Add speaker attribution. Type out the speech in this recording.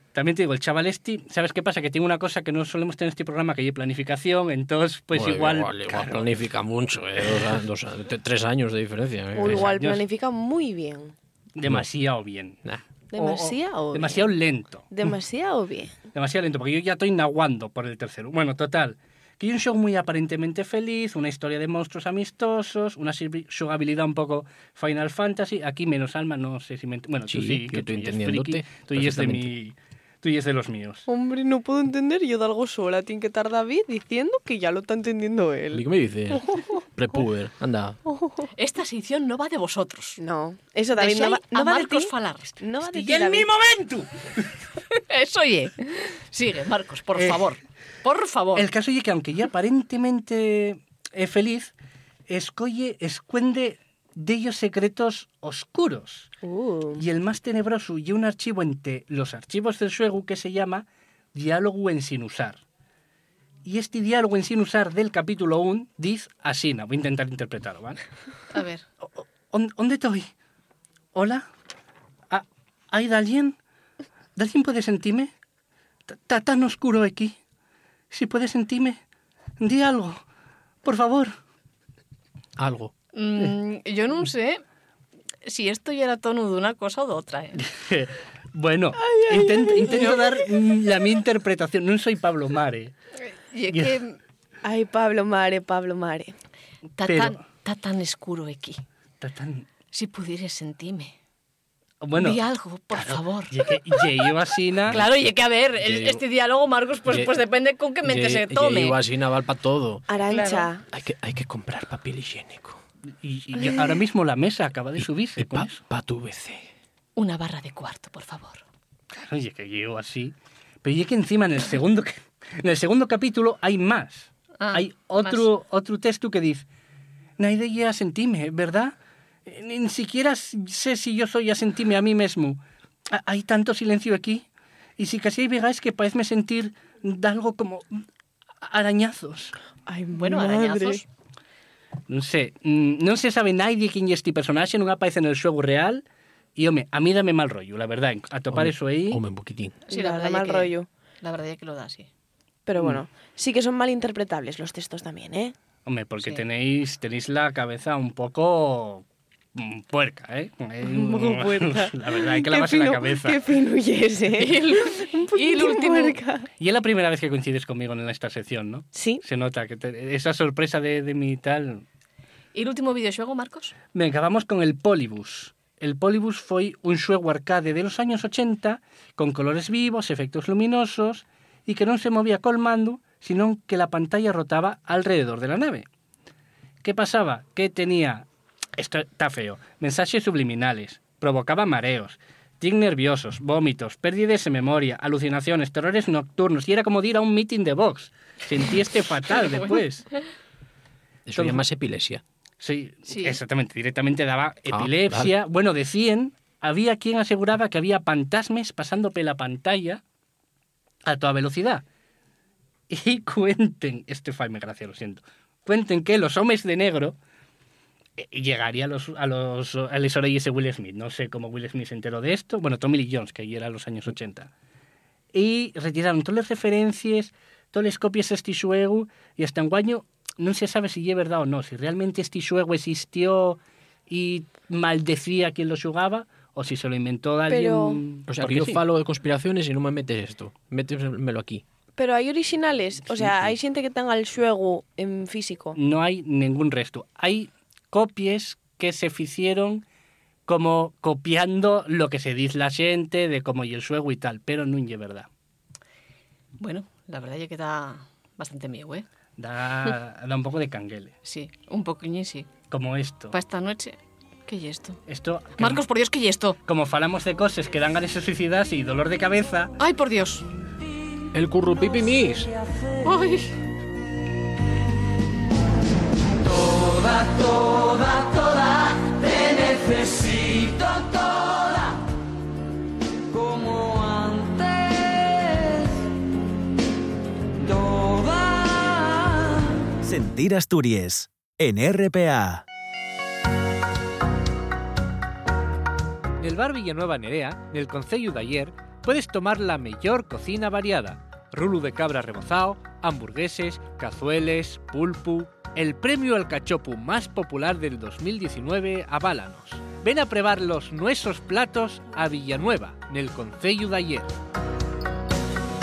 Speaker 1: También te digo, el chaval este, ¿sabes qué pasa? Que tiene una cosa que no solemos tener en este programa, que hay planificación, entonces
Speaker 2: poco.
Speaker 1: pues
Speaker 2: Bueno,
Speaker 1: igual...
Speaker 2: Igual, igual planifica mucho, ¿eh? Dos a- dos a- te- tres años de diferencia. ¿eh?
Speaker 3: O igual
Speaker 1: Dios.
Speaker 3: planifica muy bien.
Speaker 1: Demasiado bien.
Speaker 2: Nah.
Speaker 1: O- o-
Speaker 3: Demasiado. bien.
Speaker 1: Demasiado lento.
Speaker 3: Demasiado bien.
Speaker 1: Demasiado lento, porque yo ya estoy naguando por el tercero. Bueno, total. Que hay un show muy aparentemente feliz, una historia de monstruos amistosos, una sirvi- jugabilidad un poco Final Fantasy. Aquí menos alma, no sé si me... ent- Bueno, tú
Speaker 2: Sí,
Speaker 1: sí,
Speaker 2: yo
Speaker 1: que
Speaker 2: estoy
Speaker 1: tú y es
Speaker 2: entendiéndote
Speaker 1: friki, Tú y es de mi... Tú y es de los míos.
Speaker 3: Hombre, no puedo entender yo de algo sola. Tiene que estar David diciendo que ya lo está entendiendo
Speaker 2: ¿Y
Speaker 3: él.
Speaker 2: qué me dices? Prepuber, anda.
Speaker 4: Pues, Esta sección no va de vosotros.
Speaker 3: No, eso David no
Speaker 4: Deixei
Speaker 3: va, no
Speaker 4: a
Speaker 3: va de ti.
Speaker 4: Marcos falar.
Speaker 3: No va de
Speaker 1: ¡Y
Speaker 3: ti,
Speaker 1: en
Speaker 3: David.
Speaker 1: mi momento!
Speaker 4: Eso ye. Sigue, Marcos, por
Speaker 1: Eh,
Speaker 4: favor. Por favor.
Speaker 1: El caso es que aunque ya aparentemente es feliz, escolle, escuende de ellos secretos oscuros.
Speaker 3: Uh,
Speaker 1: Y el más tenebroso y un archivo entre los archivos del juego que se llama Diálogo en sin usar. Y este diálogo en sin usar del capítulo 1 dice así, voy a intentar interpretarlo, ¿vale?
Speaker 4: A ver.
Speaker 1: O- o- ¿on- ¿Dónde estoy? ¿Hola? ¿Ha- ¿Hay de alguien? ¿De alguien puede sentirme? Está tan oscuro aquí. Si puede sentirme, di algo, por favor.
Speaker 2: Algo.
Speaker 4: Mm, yo no sé si esto ya era tono de una cosa o de otra. ¿eh?
Speaker 1: Bueno, intent- intento dar mm, la mi interpretación. No soy Pablo eh. Mare.
Speaker 4: Y es que
Speaker 3: Ay, Pablo Mare, Pablo Mare.
Speaker 4: está
Speaker 1: Pero-
Speaker 4: tan, está tan escuro aquí.
Speaker 1: Está tan...
Speaker 4: Si pudieras sentirme.
Speaker 1: Bueno,
Speaker 4: Di algo, por favor.
Speaker 1: y que y yo así na-
Speaker 4: Claro, y es que a ver, el-
Speaker 2: Ye-
Speaker 4: este diálogo, Marcos, pues,
Speaker 2: Ye-
Speaker 4: pues depende con qué mente
Speaker 2: Ye-
Speaker 4: se
Speaker 2: ye
Speaker 4: tome.
Speaker 2: iba así naval para todo.
Speaker 3: Arancha.
Speaker 2: Hay que, hay que comprar papel higiénico.
Speaker 1: y- y yo- ahora mismo la mesa acaba de subirse
Speaker 2: Y
Speaker 1: con
Speaker 2: pa,
Speaker 1: eso.
Speaker 2: pa tu VC.
Speaker 4: Una barra de cuarto, por favor.
Speaker 1: Claro, y que yo así. Pero y que encima en el segundo, ca- en el segundo capítulo hay más.
Speaker 4: Ah,
Speaker 1: hay otro, otro texto que dice, nadie llega a sentirme, ¿verdad? Eh, Ni ni siquiera sé si yo soy a sentirme a mí mismo. Ha- Hay tanto silencio aquí. Y si casi hay vegas que parece sentir de algo como arañazos.
Speaker 3: Ay,
Speaker 4: Bueno, arañazos.
Speaker 1: No sé, mm, non se sabe nadie quién es este personaje, non aparece en el xogo real. Y, home, a mí dame mal rollo, la verdad, en- a topar
Speaker 2: Home,
Speaker 1: eso ahí...
Speaker 2: Home, un poquitín.
Speaker 4: Sí, la
Speaker 3: Da
Speaker 4: verdad
Speaker 3: mal
Speaker 4: ya que-
Speaker 3: rollo.
Speaker 4: La verdad es que lo da así.
Speaker 3: Pero bueno, sí que son malinterpretables los textos también, ¿eh?
Speaker 1: Home, porque
Speaker 4: Sí.
Speaker 1: tenéis, tenéis la cabeza un poco mm, puerca, ¿eh?
Speaker 3: Un poco puerca.
Speaker 1: La verdad, hay que lavarse
Speaker 3: fino,
Speaker 1: la cabeza.
Speaker 3: Qué fino y es,
Speaker 4: Y
Speaker 3: ¿eh?
Speaker 4: el,
Speaker 3: Un
Speaker 4: y el
Speaker 3: poquitín
Speaker 4: último.
Speaker 3: puerca.
Speaker 1: Y es la primera vez que coincides conmigo en esta sección, ¿no?
Speaker 3: Sí.
Speaker 1: Se nota que te- esa sorpresa de, de mi tal...
Speaker 4: ¿Y el último videojuego, Marcos?
Speaker 1: Venga, vamos con el Polybus. El Polybus foi un xuego arcade de los años 80 con colores vivos, efectos luminosos e que non se movía col mando, sino que la pantalla rotaba alrededor de la nave. ¿Qué pasaba? Que tenía, esto está feo, mensajes subliminales, provocaba mareos, tic nerviosos, vómitos, pérdidas de memoria, alucinaciones, terrores nocturnos, y era como de ir a un meeting de box. Sentí este fatal después.
Speaker 2: Eso se llama epilepsia.
Speaker 1: Sí,
Speaker 4: Sí.
Speaker 1: exactamente, directamente daba epilepsia. Bueno, decían, había quien aseguraba que había fantasmes pasando por la pantalla a toda velocidad. Y cuenten, este fue mi gracia, lo siento, cuenten que los hombres de negro eh, llegaría a los a los a les orelles de Will Smith. No sé cómo Will Smith se enteró de esto. Bueno, Tommy Lee Jones, que allí era los años 80. Y retiraron todas las referencias, todas las copias de este juego, y hasta un año no se sabe si es verdad o no, si realmente este juego existió y maldecía a quien lo jugaba, o si se lo inventó
Speaker 3: Pero-
Speaker 1: alguien.
Speaker 2: O sea,
Speaker 1: porque
Speaker 2: que yo
Speaker 1: sí.
Speaker 2: falo de conspiraciones y no me metes esto. Métemelo aquí.
Speaker 3: Pero hay originales, o sea, hay gente que tenga el juego en físico.
Speaker 1: no hay ningún resto. Hay copias que se hicieron como copiando lo que se dice la gente de cómo y el juego y tal, pero no es verdad.
Speaker 4: Bueno, la verdad ya que da bastante miedo, ¿eh?
Speaker 1: Da, da un poco de canguele,
Speaker 4: Sí, un poquillo sí.
Speaker 1: como esto.
Speaker 4: Para esta noche, ¿qué y esto?
Speaker 1: Esto que-
Speaker 4: Marcos, por Dios, ¿qué y esto?
Speaker 1: como falamos de cosas que dan ganas de suicidas y dolor de cabeza,
Speaker 4: ¡Ay, por Dios!
Speaker 2: El currupipi mis.
Speaker 4: ¡Ay!
Speaker 5: como antes. Toda.
Speaker 6: Sentir Asturias en RPA.
Speaker 1: Nel bar Villanueva Nerea, nel Concello de ayer, puedes tomar la mejor cocina variada. Rulu de cabra rebozado, hamburgueses, cazueles, pulpu... El premio al cachopu más popular del 2019 a Bálanos. Ven a probar los nuestros platos a Villanueva, nel Concello de ayer.